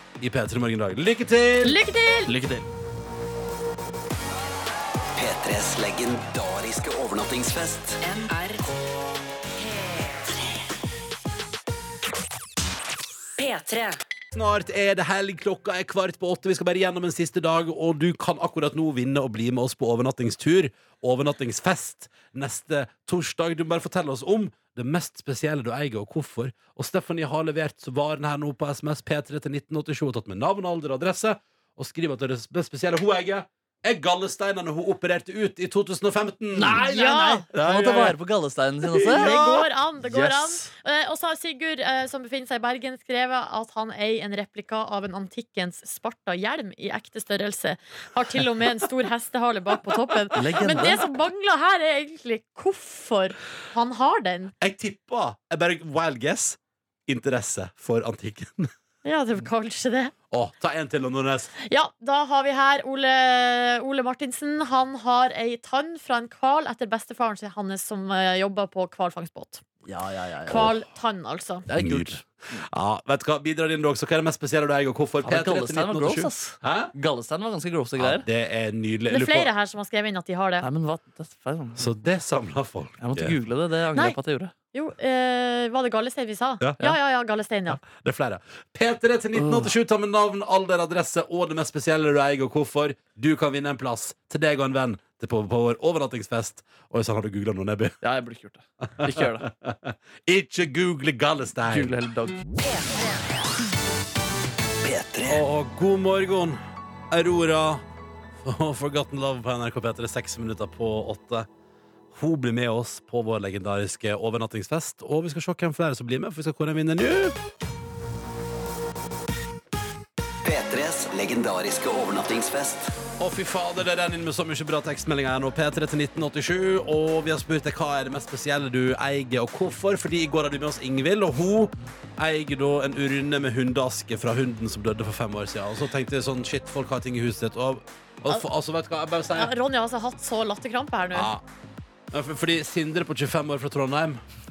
i P3 Morgendag Lykke til! Lykke til! Lykke til. P3s legendariske overnattingsfest. MR. P3. Snart er det helg, klokka er kvart på åtte Vi skal bare gjennom en siste dag Og du kan akkurat nå vinne og bli med oss på overnattingstur Overnattingsfest Neste torsdag Du må bare fortelle oss om det mest spesielle du eier og hvorfor Og Stephanie har levert varen her nå på sms P3 til 1987 Og tatt med navn, alder og adresse Og skriver at det mest spesielle hun eier Er gallesteinene hun opererte ut i 2015 Nei, Ja! Du må ta vare på gallesteinen sin også. Det går an. det går an Yes. Eh, Og så har Sigurd, eh, som befinner seg i Bergen, skrevet at han eier en replika av en antikkens Sparta-hjelm i ekte størrelse. Har til og med en stor hestehale bak på toppen. Legende. Men det som mangler her, er egentlig hvorfor han har den. Jeg tipper, jeg bare wild guess Interesse for antikken Ja, det var kanskje det. Åh, ta en til Nordnes Ja, da har vi her Ole, Ole Martinsen. Han har ei tann fra en hval etter bestefaren sin, hans som eh, jobber på hvalfangstbåt. Ja, ja, ja, ja. Hvaltann, altså. Det er kult. Ja, vet du hva, Bidrar inn du også. Hva er det mest spesielle du eier, og hvorfor? Ja, men P3 til Gallestein var gross, 1987. ass. Hæ? Gallestein var ganske grosse Ja, greier. det er nydelig. Det er Jeg lurer flere her som har skrevet inn at de har det. Nei, men hva? Det er feil. på- Så det samla folk. Jeg måtte google det. Det angrer Nei. jeg på at jeg gjorde. Jo, eh, var det Gallestein vi sa? Ja. Ja, ja, ja, Gallestein, ja. Det er flere. P3 til 1987. Ta med navn, alder, adresse og det mest spesielle du eier, og hvorfor. Du kan vinne en plass til deg og en venn til på, på vår overnattingsfest. Oi sann, har du googla noe, Nebby? Ja, jeg burde ikke gjort det. Ikke gjør det. Ikke google Gallestein. Google hele dag. P3. Og god morgen, Aurora og Forgotten Love på NRK P3, seks minutter på åtte. Hun blir med oss på vår legendariske overnattingsfest, og vi skal se hvem flere som blir med, for vi skal kåre en vinner nå. P3. P3s legendariske overnattingsfest. Å, fy fader, det renner inn med så mye bra tekstmeldinger her nå. P3 til 1987. Og vi har spurt deg hva er det mest spesielle du eier, og hvorfor. Fordi i går hadde vi med oss Ingvild, og hun eier da en urne med hundeaske fra hunden som døde for fem år siden. Og så tenkte jeg sånn, shit, folk har ting i huset sitt. Og, og for, altså, vet du hva, jeg bare Ja, sier Ronja har altså hatt så latterkrampe her nå. ja. Ja, for- Fordi Sindre på 25 år fra Trondheim